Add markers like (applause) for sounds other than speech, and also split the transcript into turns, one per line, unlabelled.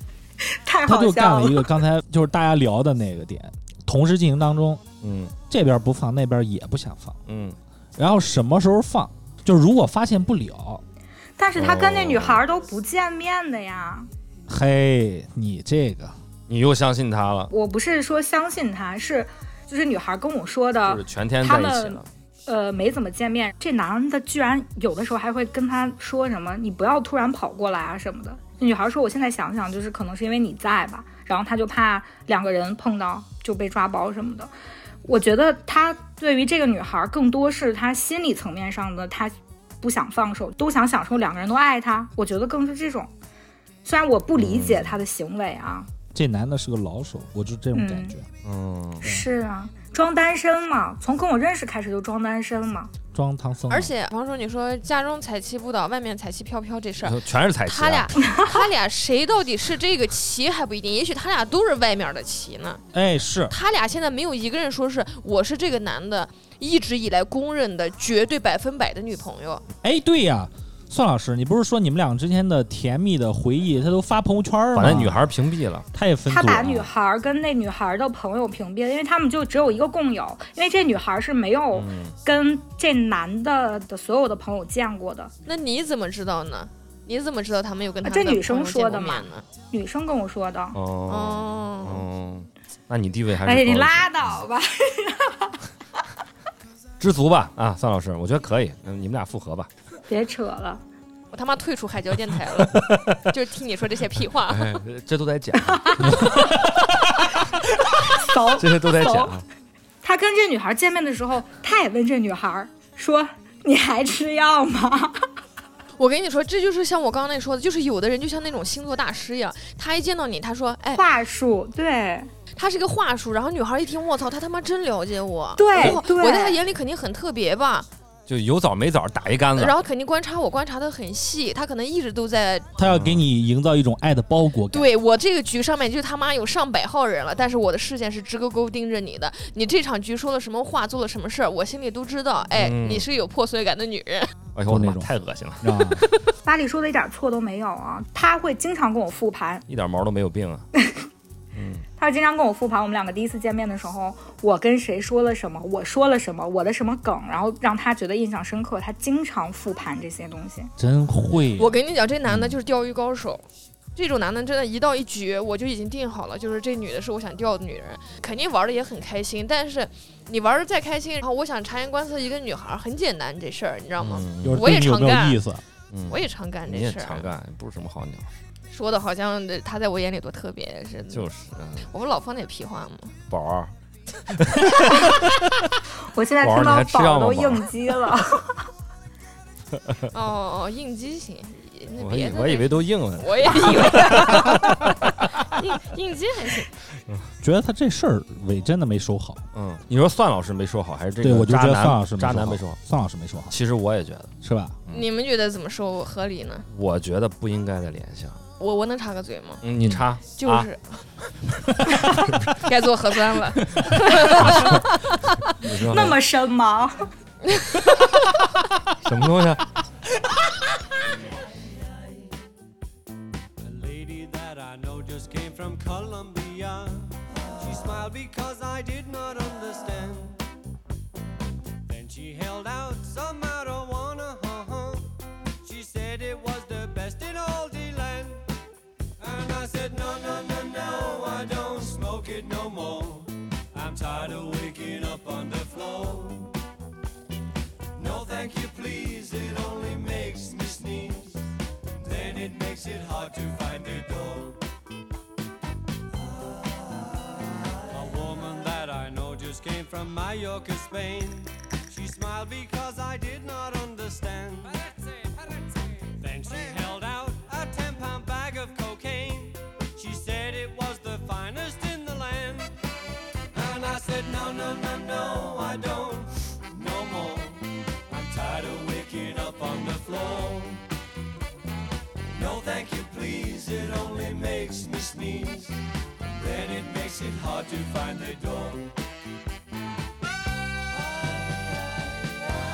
太
他
好
就干
笑
了
了
一。个刚才就是大家聊的那个点，同时进行当中，
嗯
这边不放，那边也不想放，
嗯，
然后什么时候放？就如果发现不了，
但是他跟那女
哦
孩儿都不见面的呀。
嘿，你这个
你又相信他了，
我不是说相信他，是就是女孩儿跟我说的，
就是全天在一起
啊他
了
们。呃，没怎么见面，这男的居然有的时候还会跟她说什么“你不要突然跑过来啊”什么的。女孩说：“我现在想想，就是可能是因为你在吧。”然后他就怕两个人碰到就被抓包什么的。我觉得他对于这个女孩更多是他心理层面上的，他不想放手，都想享受两个人都爱他。我觉得更是这种。虽然我不理解他的行为啊，
这男的是个老手，我就这种感觉，
嗯，
是啊，装单身嘛，从跟我认识开始就装单身嘛。
装唐僧。啊
而且王叔，你说家中彩旗不倒，外面彩旗飘飘这事儿。
全是彩旗、
他俩
啊，，
(laughs) 他俩谁到底是这个旗还不一定，也许他俩都是外面的旗呢。
哎是，
他俩现在没有一个人说是我是这个男的一直以来公认的绝对百分百的女朋友。
哎对呀，算老师，你不是说你们俩之间的甜蜜的回忆，他都发朋友圈吗？
把那女孩屏蔽了。
他也分
他
组啊
把
了。
女孩儿跟那女孩儿的朋友屏蔽了，因为他们就只有一个共友，因为这女孩儿是没有
嗯，
跟这男的的所有的朋友见过的。
那你怎么知道呢？你怎么知道他们有跟他
啊这
们的
女生
朋友
说
见过
的嘛
面呢？
女生跟我说的，
哦
哦，
哦，那你地位还是
而哎且你
高一些
拉倒吧， (laughs)
知足吧啊，范老师，我觉得可以，嗯，你们俩复合吧。 (laughs)
别扯了。
我他妈退出海椒电台了，
(laughs)
就是听你说这些屁话。
哎，这都得剪，啊
(laughs) 走。
(laughs) 这些都得剪啊。
他跟这女孩儿见面的时候，他也问这女孩儿说：“你还吃药吗 (laughs)
我跟你说，这就是像我刚刚那说的，就是有的人就像那种星座大师一样，他一见到你，他说，？”哎，
话术对，
他是个话术，然后女孩一听，我操，他他妈真了解我，
对
我
对
我在他眼里肯定很特别吧，
就有枣没枣打一竿子
然。后肯定观察我观察的很细，他可能一直都在
他要给你营造一种爱的包裹感。
对我这个局上面就他妈有上百号人了，但是我的视线是直勾勾盯着你的。你这场局说了什么话，做了什么事儿，我心里都知道。哎，
嗯
你是有破碎感的女人。
哎呦我的妈
就那种
太恶心了，
啊，
巴里说的一点错都没有啊。他会经常跟我复盘，
一点毛都没有病啊。
他经常跟我复盘我们两个第一次见面的时候，我跟谁说了什么，我说了什么，我的什么梗，然后让他觉得印象深刻。他经常复盘这些东西。
(laughs) 真会。
我跟你讲，这男
嗯
的就是钓鱼高手。这种男的真的，一到一局我就已经定好了，就是这女的是我想钓的女人，肯定玩的也很开心。但是你玩的再开心，然后我想察言观色一个女孩，很简单这事儿，你知道吗？
就
嗯
是
我也
对你有没
常干
有意思？啊
嗯
我也常干
你
这
也
事
常
儿，啊
干，不是什么好鸟，
说的好像他在我眼里多特别似的。
就是嗯
我们老放点屁话嘛。
宝儿，
我现在
宝儿
听
你
到
还吃药
宝
吗
都
宝儿
应激了。
(laughs)
哦哦，应激型，那
我
别
以
的
我以
那
为都硬了。
我也
(laughs)
以为应应激还行，
觉得他这事儿尾真的没收好。
嗯，你说算老师没说好，还是这
对，
个
我就
渣
觉得
男
范老师没
渣
说
男
好
没说好？
范老师没说好，
其实我也觉得，
是吧？
嗯
你们觉得怎么说合理呢？
我觉得不应该再联系了。啊
我我能插个嘴吗？
嗯，你插
就
啊
是、该做核酸了。
你说
那么深吗？
什么东西？啊
A lady that I know just came from Colombia. She smiled because I did not understand. Then she held out some marijuana. huh-huh. She said it was the best in all the land. And I said, No, no, no, no, I don't smoke it no more. I'm tired of waking up on the floor. No, thank you, please, it only makes me sneeze then it makes it hard to find the door. A woman that I know just came from Mallorca, Spain. She smiled because I did not understand. Then she held out a 10 pound bag of cocaine. She said it was the finest in the land. And I said, No, no, no, no, I don't. No more. I'm tired of waking up on the floor. No, thank you, please. It only makes me sneeze. Then it makes it hard to find the door.